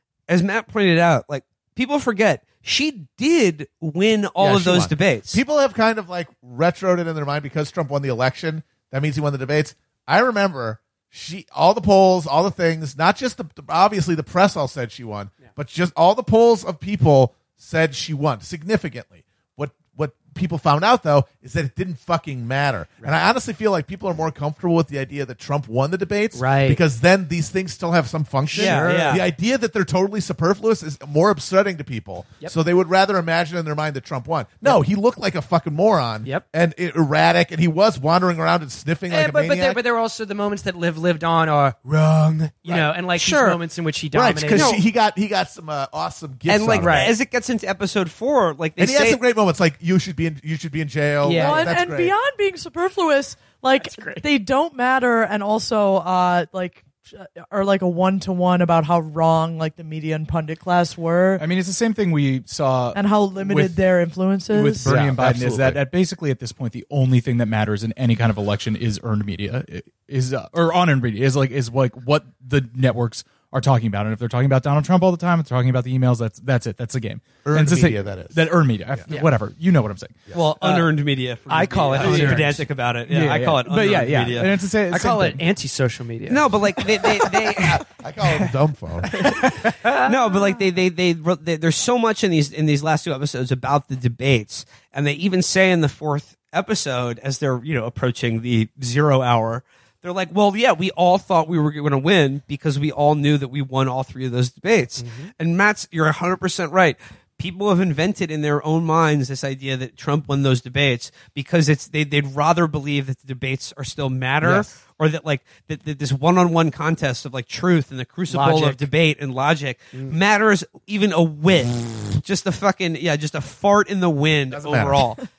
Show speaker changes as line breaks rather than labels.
as Matt pointed out, like people forget she did win all
Yeah,
of
she
those
won.
debates.
People have kind of like retroed it in their mind because Trump won the election. That means he won the debates. I remember she all the polls, all the things, not just the obviously the press all said she won, but just all the polls of people said she won significantly. What what people found out though is that it didn't fucking matter. And I honestly feel like people are more comfortable with the idea that Trump won the debates
Right.
because then these things still have some function.
Yeah, yeah.
The idea that they're totally superfluous is more upsetting to people. So they would rather imagine in their mind that Trump won. No, he looked like a fucking moron.
Yep.
And erratic, and he was wandering around and sniffing
Eh,
like
but,
a
but,
maniac.
there, but there were also the moments that Liv lived on are wrong, you know, and like
Sure.
these moments in which he
right,
dominated.
because
No,
he got he got some uh, awesome gifts.
and like
out of it.
as it gets into episode four, like they
and he had
say-
some great moments, like you should be in you should be in jail. Like,
Yeah.
Well, and,
that's
and
great.
beyond being superfluous, like they don't matter, and also uh, like are like a one to one about how wrong like the media and pundit class were,
I mean, it's the same thing we saw
and how limited
with-
their influences.
with Bernie
Yeah,
and Biden is that,
absolutely.
that basically at this point the only thing that matters in any kind of election is earned media is uh, or on earned media is like is like what the networks are talking about and if they're talking about Donald Trump all the time and talking about the emails that's that's it that's the game
Earned
And it's the same-
media, that is.
that earned media whatever you know what I'm saying
well unearned media. For
I call it
I'm
unearned.
pedantic about it. Yeah, I call it.
but yeah
unearned
yeah
media.
and it's the same,
I call
same
it
thing.
anti-social media.
no, but like they they. they
I call him dumb phone.
no, but like they, they they they there's so much in these in these last two episodes about the debates, and they even say in the fourth episode as they're you know approaching the zero hour, they're like, well, yeah, we all thought we were going to win because we all knew that we won all three of those debates. And Matt's, you're 100 percent right. People have invented in their own minds this idea that Trump won those debates because it's they, they'd rather believe that the debates are still matter
Yes.
or that like that, that this one-on-one contest of like truth and the crucible of
Logic.
debate and logic matters even a whit. just a fucking yeah, just a fart in the wind
matter.
overall.